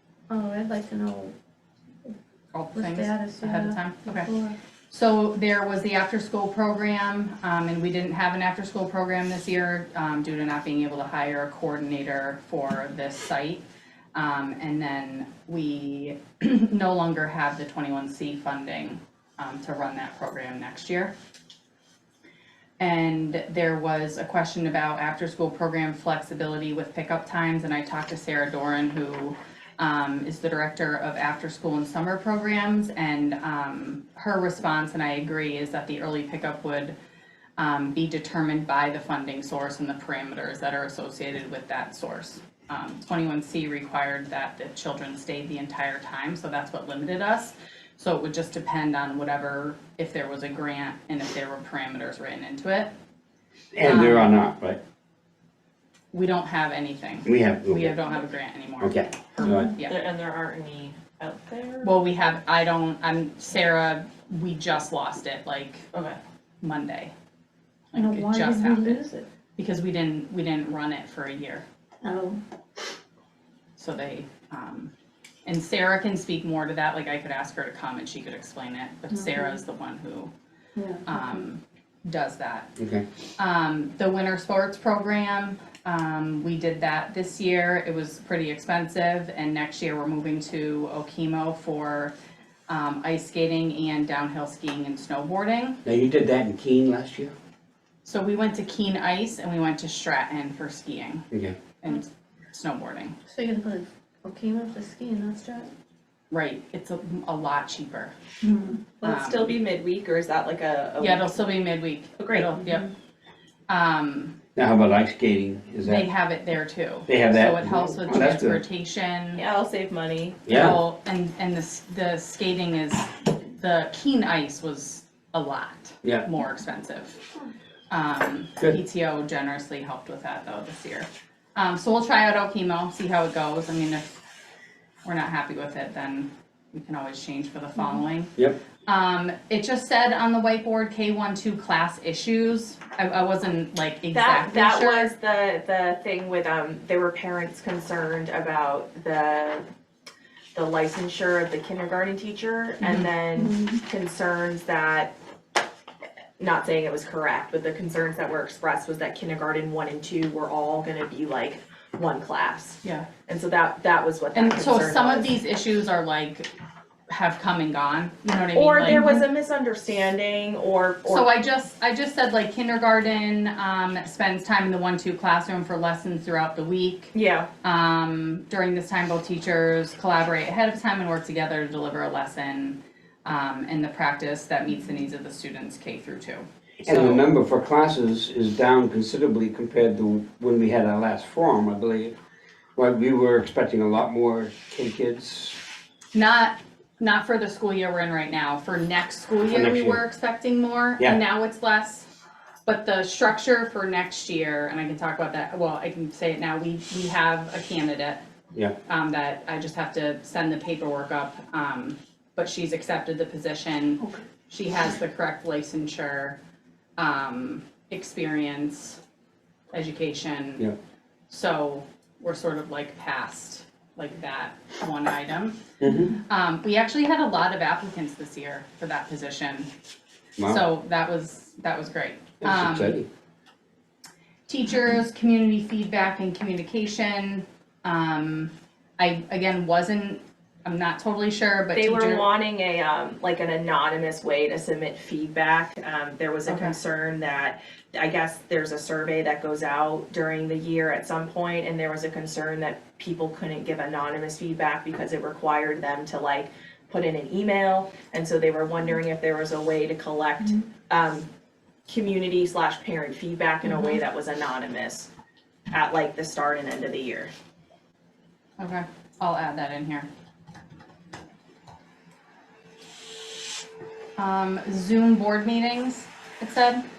Oh, I'd like to know all the the things status, ahead of yeah, time, okay. before. So there was the after-school program, um, and we didn't have an after-school program this year, um, due to not being able to hire a coordinator for this site. Um, and then we no longer have the twenty-one C funding, um, to run that program next year. And there was a question about after-school program flexibility with pickup times, and I talked to Sarah Doran, who um, is the director of after-school and summer programs, and um, her response, and I agree, is that the early pickup would um, be determined by the funding source and the parameters that are associated with that source. Um, Twenty-one C required that the children stayed the entire time, so that's what limited us. So it would just depend on whatever, if there was a grant and if there were parameters written into it. And there are not, right? We don't have anything. We have. We have- Uh-huh. don't have a grant anymore. Okay, alright, Yeah. There- And there aren't any out there? Well, we have, I don't, I'm, Sarah, we just lost it like Okay, Monday. Now, Like it why just did we happened, lose it? because we didn't, we didn't run it for a year, Oh, so they, um, and Sarah can speak more to that, like I could ask her to come and she could explain it, but Sarah's the one who, yeah. um, does that. okay. Um, the winter sports program, um, we did that this year, it was pretty expensive, and next year we're moving to Okemo for, um, ice skating and downhill skiing and snowboarding. Now, you did that in Keene last year? So we went to Keen Ice and we went to Stratton for skiing Okay, and snowboarding. So you're gonna put Okemo for skiing, that's right? Right, it's a, a lot cheaper. will it still be midweek or is that like a? a Yeah, it'll week? still be midweek. Oh, great. It'll- Yep. Um, now how about ice skating, is they that, have it there too. They have that? So it helps with Oh, that's good. transportation. Yeah, I'll save money. yeah, Well, And, and the, s- the skating is, the Keen Ice was a lot yeah, more expensive. Hmm. Um, Good. PTO generously helped with that though this year. Um, so we'll try out Okemo, see how it goes. I mean, if we're not happy with it, then we can always change for the Hmm. following. yep, Um, it just said on the whiteboard, K one, two class issues. I, I wasn't like That, exactly that sure. was the, the thing with, um, there were parents concerned about the, the licensure of the kindergarten teacher Mm-hmm. and then concerns that, not saying it was correct, but the concerns that were expressed was that kindergarten one and two were all gonna be like one class. Yeah, And so that, that was what that and concern so some of was. these issues are like, have come and gone, you know what I mean? Or Like- there was a misunderstanding or, or. So I just, I just said like kindergarten, um, spends time in the one, two classroom for lessons throughout the week. Yeah, Um, during this time, both teachers collaborate ahead of time and work together to deliver a lesson, um, in the practice that meets the needs of the students K through two. and So- remember, for classes is down considerably compared to when we had our last forum, I believe. Right, we were expecting a lot more K kids, Not, not for the school year we're in right now, for next school year, next we year. were expecting more, Yeah. and now it's less. But the structure for next year, and I can talk about that, well, I can say it now, we, we have a candidate. Yeah. Um, that I just have to send the paperwork up, um, but she's accepted the position. Okay. She has the correct licensure, um, experience, education. Yeah. So we're sort of like past like that one item. mm-hmm, Um, we actually had a lot of applicants this year for that position, wow, so that was, that was great. that's Um, exciting, Teachers, community feedback and communication, um, I, again, wasn't, I'm not totally sure, but they were teacher- wanting a, um, like an anonymous way to submit feedback. Um, there was a Okay. concern that, I guess there's a survey that goes out during the year at some point, and there was a concern that people couldn't give anonymous feedback because it required them to like put in an email, and so they were wondering if there was a way to collect, Mm-hmm. um, community slash parent feedback in a Mm-hmm. way that was anonymous at like the start and end of the year. Okay, I'll add that in here. Um, Zoom board meetings, it said,